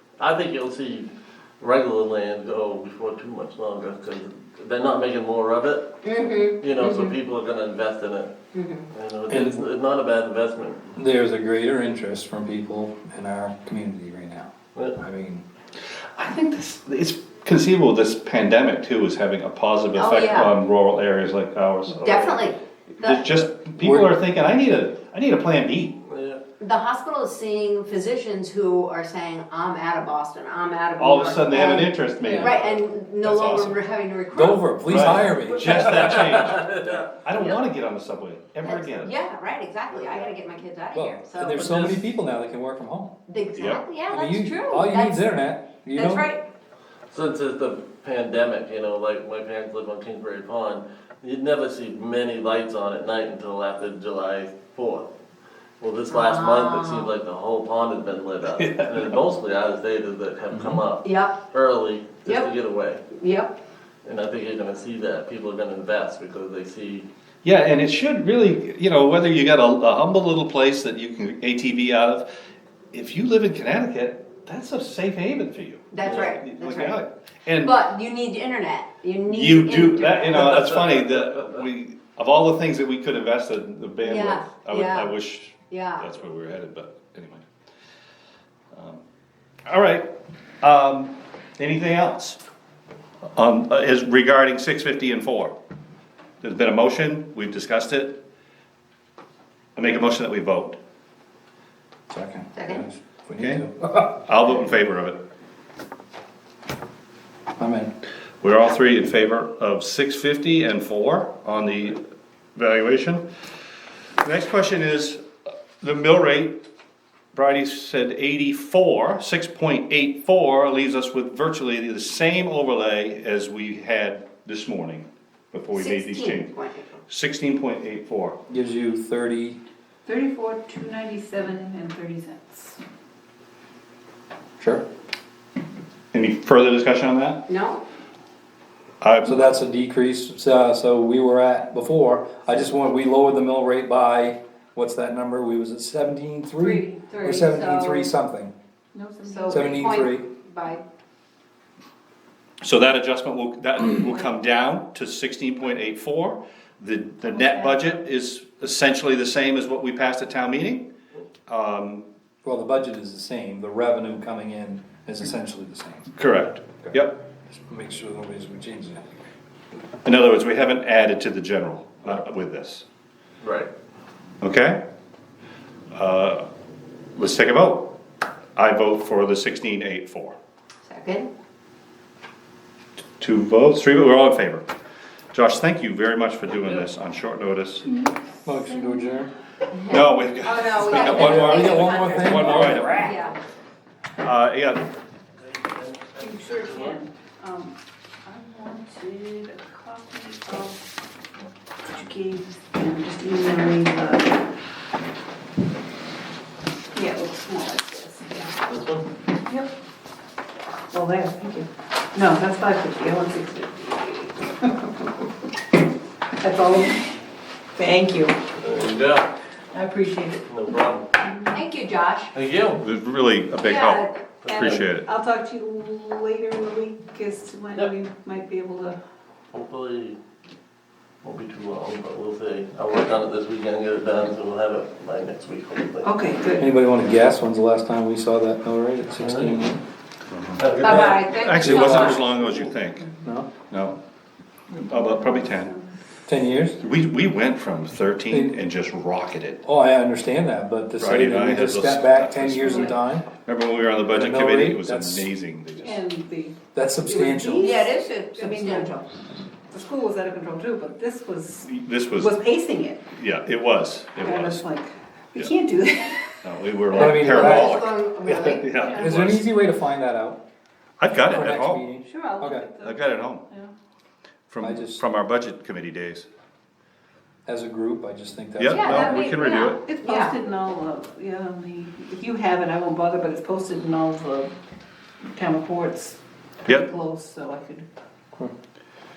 I think you'll see regular land go before too much longer, cause they're not making more of it, Mm-hmm. you know, so people are gonna invest in it. You know, it's, it's not a bad investment. There's a greater interest from people in our community right now. But I mean, I think this it's conceivable this pandemic too is having a positive Oh, effect yeah. on rural areas like ours. Definitely. It's The, just people are thinking I need a I need a plan B. Yeah, the hospital is seeing physicians who are saying, I'm out of Boston, I'm out of New All of a York," sudden they have an and- interest maybe. Right, and no That's longer awesome. we're having to recruit. Dover, please Right. hire me. Just that change. I don't want to get on the subway ever That's- again. Yeah, right, exactly. I gotta get my kids out of here, Well, so. and there's so many people now that can work from home. Exactly, yeah, I mean, that's you- true. All you need That's- is internet, you know? That's right. since it's the pandemic, you know, like my parents live on Kingsbury Pond, you'd never see many lights on at night until after July fourth. Well, this last month, it seems like the whole pond has been lit up, and it's mostly out of staters that have come up Yep, early just to Mm-hmm. Yep. get away. yep. And I think you're gonna see that, people are gonna invest because they see, Yeah, and it should really, you know, whether you got a, a humble little place that you can ATV out of, if you live in Connecticut, that's a safe haven for you. That's right, Look that's out. right. And But you need internet. You need. you do that, you internet. know, that's funny that we, of all the things that we could invest in the bandwidth, Yeah, I would, I yeah. wish Yeah. that's where we were headed, but anyway. Um, All right, um, anything else? Um, uh, is regarding six fifty and four? There's been a motion, we've discussed it. I make a motion that we vote. Second. Second. yes, if We need Okay. to. I'll vote in favor of it. I'm in. We're all three in favor of six fifty and four on the valuation. The Next question is, uh, the mill rate, Bridie said eighty-four, six point eight four leaves us with virtually the same overlay as we had this morning before we made these 16 changes. point- Sixteen point eight four, Gives you thirty, Thirty-four, two ninety-seven and thirty cents. sure. any further discussion on that? No, So I, that's a decrease, so, uh, so we were at before, I just want, we lowered the mill rate by, what's that number? We was at seventeen three? Three, Or three, seventeen so- three something, No, so. seventeen. Seventeen point three. By, so that adjustment will, that will come down to sixteen point eight four. The, the net Okay. budget is essentially the same as what we passed at town meeting. Um, well, the budget is the same, the revenue coming in Mm-hmm. is essentially the same. Correct, yep. Just Make sure nobody's gonna change that. In other words, we haven't added to the general uh, with this, right, okay? Uh, Let's take a vote. I vote for the sixteen eight four. second, Two votes, three, we're all in favor. Josh, thank you very much for doing this on short notice. Motion to adjourn? No, we've got, we Mm-hmm. Oh, no, we got have one to- more, We got one more thing? one more item. yeah. Uh, yeah, You sure can. Um, I wanted a copy of what you gave, I'm just emailing the. Yeah, it looks more like this, yeah. this one, Yep. Well, there, thank you. No, that's five fifty, I want six fifty. That's all. of them. Thank you. there you go, I appreciate it. no problem, Thank you, Josh. thank you. it was really a big help, Yeah, and appreciate it. I'll talk to you later in the week as to when Yep. we might be able to. Hopefully, won't be too long, but we'll see. I'll work on it this weekend, get it done, so we'll have it by next week, hopefully. Okay, good. Anybody wanna guess when's the last time we saw that mill rate at sixteen? Have a good night. Bye-bye, thank you Actually, it so wasn't much. as long as you think, No, no, about probably ten. ten years? We, we went from thirteen and just rocketed. Oh, I understand that, but to Friday say that we night just has step a- back ten years in Right. time, Remember when we were on the budget The mill committee, rate, it was that's- amazing, they just, And the, that's substantial. Yeah, it is I mean, the substantial. the school was out of control too, but this was, this was, was pacing it. yeah, it was, it And it's was. like, we Yeah. can't do that. No, we were I like mean, It's parabolic. going Really? Yeah, Is it there an was. easy way to find that out? I've got it for at next home, meeting? Sure, I'll look Okay. at the. I've got it at home, yeah. I from, just- from our budget committee days. As a group, I just think that's. Yep, Yeah, no, that'd we be- can review it. yeah. It's Yeah. posted in all of, yeah, on the- if you have it, I won't bother, but it's posted in all the town reports. pretty Yep. Close, so I could,